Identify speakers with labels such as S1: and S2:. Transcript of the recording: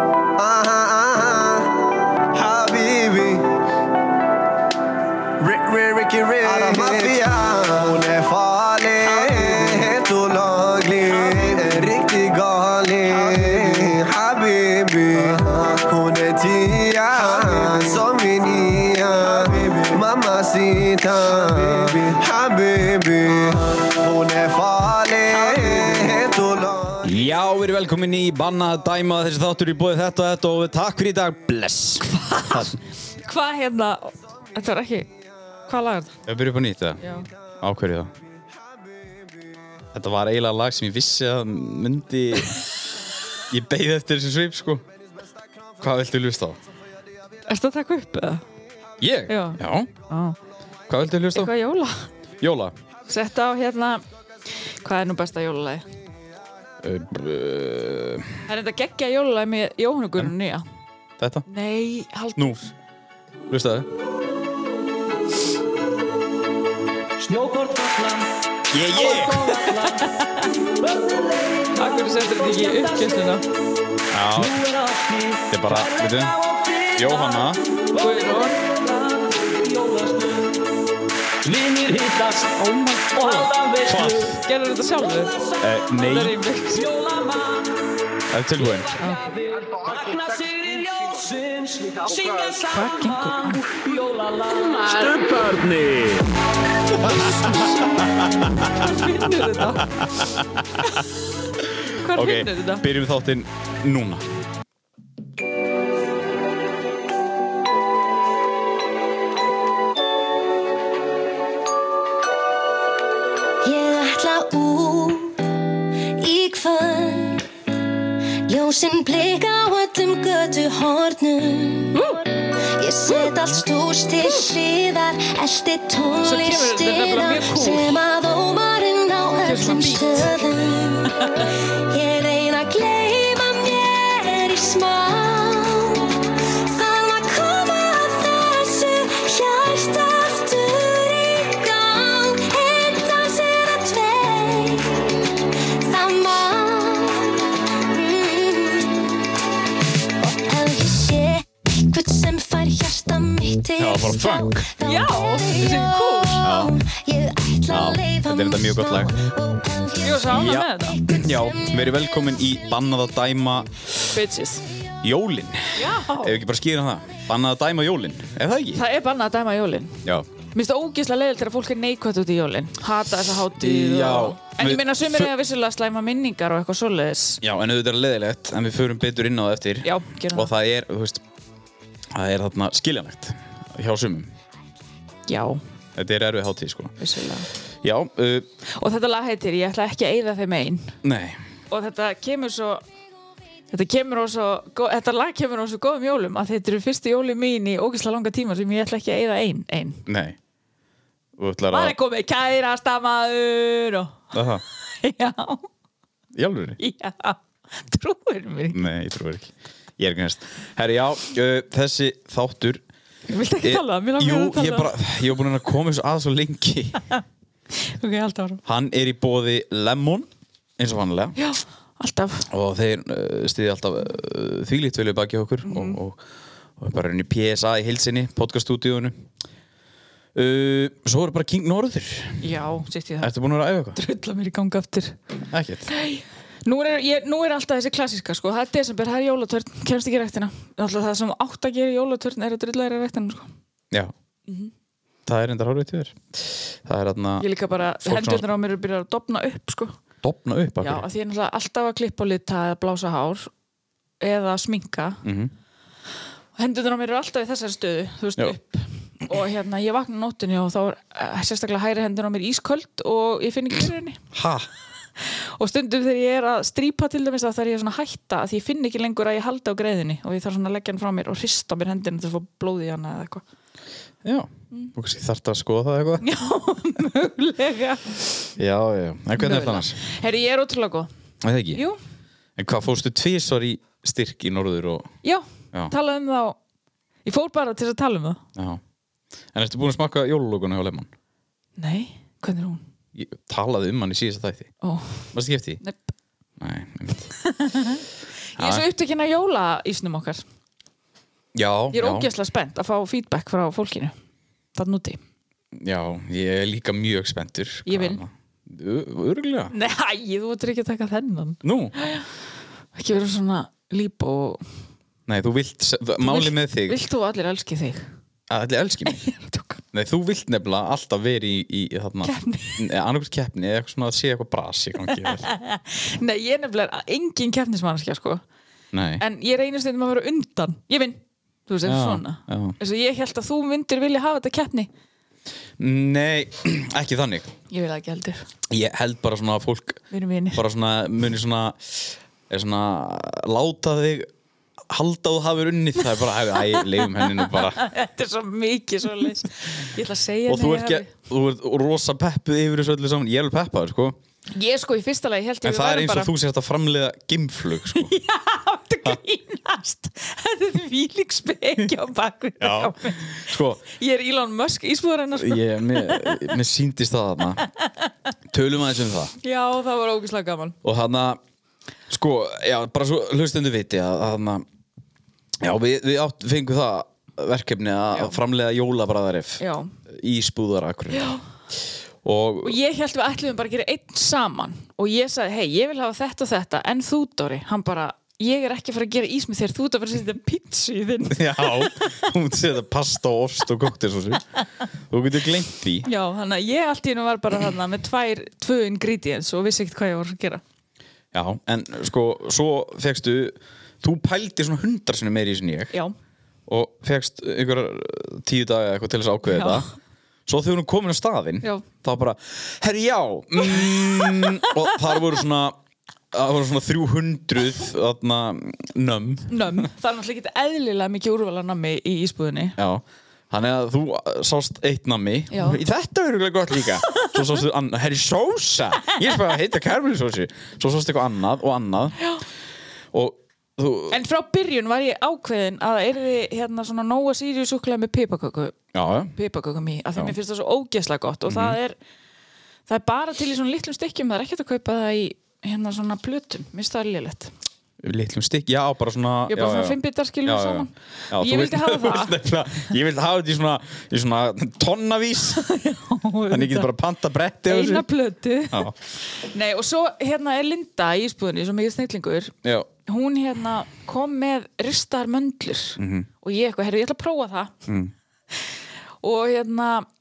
S1: Uh-huh, uh-huh. Habibi. Rick, Rick, Ricky, Rick. Alla maffian. Hon är farlig. Helt olaglig. En riktig galning. Habibi. Hon är Uh-huh. tia. Som min nia. Mamma sita. Habibi. Hon är farlig. Helt olaglig.
S2: Já, við erum velkomin í Bannað Dæma þessi þáttur í búið þetta og þetta og takk fyrir í dag, bless Hvað?
S3: Hvað hérna Þetta var ekki Hvað lag er þetta?
S2: Ég byrja upp á nýtt það,
S3: Já
S2: á hverju þá? Þetta var eiginlega lag sem ég vissi að myndi Ég beigði eftir þessum svip, sko Hvað viltu hlusta á?
S3: Ertu að taka upp eða?
S2: Ég?
S3: Já. Á
S2: Hvað viltu hlusta á?
S3: Eitthvað jóla
S2: Jóla
S3: Sett á hérna Hvað er nú besta jólalagi?
S2: Uh, uh,
S3: Það er þetta geggja jólalagi með Jóhannu Guðrún nýja
S2: Þetta?
S3: Nei, hald
S2: Nú Hlustaðu?
S4: Snjókort fallan,
S2: Yeah, yeah!
S3: Akkur sendur þetta ekki í uppkjöfnuna
S2: Já,
S4: nú er allt nýtt.
S2: þetta er bara, veitum Jóhanna
S3: Guðrún
S4: Jólasnöð Vinir hittast
S3: Oh my
S4: og
S3: god
S4: halda
S2: Hvað?
S4: veislu
S3: Gerður þetta sjálfur?
S2: Uh,
S3: Það er
S2: nei,
S3: í mix
S4: Jólamann
S2: það er tilbúin
S4: Vakna syrir ljósins Syngja
S3: Hvað gengur?
S4: saman Jólalag
S3: finnur þetta? Hvar
S2: Ok,
S3: finnur þetta?
S2: byrjum þáttinn núna
S5: Ég ætla út í kvöld Ljósin blika á öllum götu hornum Ég set allt stús til hliðar Elti
S3: Svo kemur þetta
S5: tónlistina
S3: nefnilega mjög kúl.
S5: Sem að ómarinn á
S3: Kemur svona
S5: öllum
S3: beat.
S5: stöðum Ég reyna að gleyma mér í smá Þarf að koma að þessu hjarta aftur í gang. Hitta sér að tveir, það má. Mm. Og ef ég sé einhvern sem fær hjarta mitt til
S2: Já,
S5: að
S2: bara
S5: slá,
S2: funk.
S5: þá
S3: Já,
S5: er
S3: þessi er
S5: ég
S3: cool.
S5: jón. Ég ætla
S2: Já,
S5: að leyfa
S2: þetta er þetta
S5: mér
S2: mjög gott lag.
S5: smá. Og ef
S3: Ég var
S5: ég
S3: svo ána
S2: Já.
S3: með þetta
S2: Já, verið velkomin í Bannað að dæma
S3: Bitches
S2: jólin
S3: Já
S2: Ef ekki bara skýra það, Bannað að dæma jólin, er það ekki?
S3: Það er bannað að dæma jólin
S2: Já,
S3: Mér finnst það ógeðslega leiðilegt þegar fólk er neikvætt út í jólin Hata þessa hátíð
S2: Já.
S3: og... En
S2: Við-
S3: ég meina sumir eiga vissulega slæma minningar og eitthvað svoleiðis
S2: já en auðvitað er leðilegt en við förum betur inn á það eftir
S3: Já, gerum
S2: Og það er, þú veist, það er þarna skiljanlegt hjá sumum
S3: Já,
S2: Þetta er erfið hátíð, sko
S3: vissulega
S2: Já, uh,
S3: Og þetta lag heitir Ég ætla ekki að eyða þeim einn
S2: nei,
S3: Og þetta kemur svo Þetta, kemur á svo, gó- þetta lag kemur á svo góðum jólum að þetta eru fyrstu jóli mín í ógeðslega langa tíma sem ég ætla ekki að eyða ein, ein.
S2: nei Þú ætlar
S3: Maður
S2: að
S3: er komið kærasta maður og...
S2: að það
S3: Já,
S2: Jálfurinn?
S3: já, trúir mér ekki.
S2: Nei, ég trúi ekki Ég er ekki næst Herri, já, uh, þessi þáttur
S3: Viltu ekki tala? Mér langar
S2: Eh, Jú,
S3: að tala.
S2: ég bara, ég var búin að koma þessu að svo lengi
S3: Ok, alltaf ára.
S2: Hann er í bóði Lemon eins og vanlega
S3: Já, alltaf.
S2: og þeir uh, stiði alltaf uh, þvílíkt vilja baki okkur
S3: Mhm.
S2: og, og, og bara henni PSA í heilsinni podcaststúdíónu uh, Svo er bara King Norður
S3: Já, sitt ég það.
S2: Ertu búin að vera að æfa eitthvað?
S3: Drulla mér í ganga aftur.
S2: Ekkert
S3: Nú er, ég, nú er alltaf þessi klassíska, sko. Það er desember, það er jólatörn, kemst ekki í rektina. Alltaf það sem átt að gera í jólatörn er að drulla þér í rektina, sko.
S2: Já Það er endar hárið til þér Það er þarna
S3: Mhm. Ég líka bara,
S2: Fólk svona-
S3: hendurnar á mér eru byrjað að dopna upp, sko.
S2: dopna upp af
S3: Já,
S2: hverju.
S3: að því ég er náttúrulega alltaf að klippa og lita eða blása hár eða sminka
S2: Mhm.
S3: og hendurnar á mér eru alltaf í þessari stöðu þú veist,
S2: Já.
S3: upp og hérna, ég vakna á nóttinni og þá er eh, sérstaklega hæri hendurnar á mér ísköld og ég finn ekki fyrir henni
S2: Ha?
S3: og stundum þegar ég er að strípa til dæmis þá þarf ég svona að hætta að því ég finn ekki lengur að ég halda á greiðinni og ég þarf svona að leggja hann frá mér og hrista á mér hendina til að fá blóð í hana eða eitthvað
S2: Já, mm. þarft að skoða það eitthvað
S3: Já, mögulega
S2: Já, já, en hvernig er það annars?
S3: Herri, ég er ótrúlega góð
S2: Er Það ekki?
S3: Jú,
S2: En hvað fórstu tvisvar í styrk í norður og...
S3: já,
S2: Já.
S3: talaðu um það á- Ég fór bara til þess að tala um það
S2: Já. En ertu búin að smakka jólulókuna hjá Lemon?
S3: Nei, hvernig er hún?
S2: Ég talaði um hann í síðasta þætti.
S3: Ó,
S2: Varstu ekki eftir? því?
S3: nepp
S2: Nei, einmitt.
S3: Ég er svo upptekinn að jóla ísnum okkar.
S2: Já,
S3: Ég er
S2: já.
S3: ógeðslega spennt að fá feedback frá fólkinu. Það núti.
S2: Já, ég er líka mjög spenntur.
S3: Ég vil.
S2: Örgulega.
S3: Nei, þú ert ekki að taka þennan.
S2: Nú,
S3: Ekki vera svona líp og...
S2: nei, þú vilt, málið með þig,
S3: Vilt þú að allir elski þig?
S2: að allir elski mig.
S3: Ég er að tóka.
S2: Nei, þú vilt nefnilega alltaf verið í, í þarna,
S3: Keppni.
S2: annarkvæmt keppni eða eitthvað svona að sé eitthvað bras í gangi. þér.
S3: Nei, ég er nefnilega engin keppnismannskja, sko.
S2: Nei.
S3: En ég reynir stundum að vera undan. Ég vinn. Þú veist,
S2: Já,
S3: eitthvað svona.
S2: já.
S3: Þess að ég held að þú myndir vilja hafa þetta keppni.
S2: Nei, ekki þannig.
S3: Ég vil það ekki heldur.
S2: Ég held bara svona að fólk
S3: Við erum vinir.
S2: bara svona muni svona, er svona láta þig halda að þú hafur unnið. Það er bara, æ, æ, leifum henni nú bara.
S3: Þetta er svo mikið svo leys. Ég ætla að segja
S2: Og þú
S3: henni
S2: ert,
S3: að-
S2: ekki, þú ert rosa peppuð yfir þessu öllu saman. Ég er alveg peppaður, sko.
S3: Ég sko í fyrsta lagi held ég
S2: En
S3: við
S2: það er
S3: værum
S2: eins og
S3: bara-
S2: þú sért að framleiða gimflug, sko.
S3: Þú grínast Þetta er vílík spekja á bakvið
S2: Já. Sko,
S3: Ég er Elon Musk ísbúðarinnar sko.
S2: ég, mér, mér síndist það þarna. Tölum aðeins um það.
S3: Já, það var ógislega gaman
S2: og hann að sko, já, bara svo hlustundu viti að hann að já, við, við átt, fengum það verkefni að framleiða jólabræðarif
S3: Já.
S2: í spúðarakurinn og,
S3: Og ég held við ætlum bara að gera einn saman Og ég sagði, hei, ég vil hafa þetta og þetta En þú, Dóri, hann bara Ég er ekki að fara að gera ís með þér, þú ert að fara að setja pizzu í þinn
S2: já, hún myndi setja pasta og ost og koktisósu þú getur gleymt því
S3: Já, þannig að ég allt í hennu var bara þarna með tvær, tvö ingredients og vissi ekkert hvað ég var að gera
S2: já, en sko, svo fegstu þú pældi svona hundar sinni meiri í sinni ég
S3: Já,
S2: og fegst einhverjar uh, tíu daga eitthvað til þess að ákveða
S3: Já.
S2: þetta svo þegar hún er komin á staðinn
S3: Já.
S2: þá bara, herri já mm, og þar voru svona það voru svona 300 þarna, nömm
S3: nömm Það er náttúrulega ekki eðlilega mikið úrvalanammi í ísbúðinni
S2: já Þannig að þú uh, sást eitt nammi
S3: Já.
S2: Í Þetta er örugglega gott líka Svo sást þú annað, herri sósa Ég spæði að heita karmelisósi Svo sást eitthvað annað og annað já. Og þú,
S3: En frá byrjun var ég ákveðin að það erði hérna svona Nóa Sirius súkulega með pipaköku,
S2: já, já,
S3: pipakökum í af því
S2: Já. Mhm.
S3: mér finnst það svo ógeðslega gott og það er það er bara til í svona litlum stykkjum það er ekkert að kaupa það í hérna svona plötum, mér finnst það lélegt
S2: litlum stykk Já, bara svona
S3: Ég er
S2: já,
S3: bara svona
S2: já.
S3: fimm bitar skilur
S2: Já, já, já.
S3: saman
S2: Já,
S3: Ég
S2: þú
S3: vildi
S2: vilt-
S3: hafa
S2: þú vilt
S3: það.
S2: nefnilega- Ég vildi hafa þetta í svona, í svona tonnavís Þannig ég get bara panta bretti og
S3: Eina
S2: þessu.
S3: plötu
S2: Já.
S3: Nei og svo hérna er Linda í ísbúðinni svo mikið snillingur
S2: Já.
S3: hún hérna kom með ristar möndlur
S2: Mhm.
S3: og ég eitthvað, herru, ég ætla að prófa það
S2: Mm.
S3: og hérna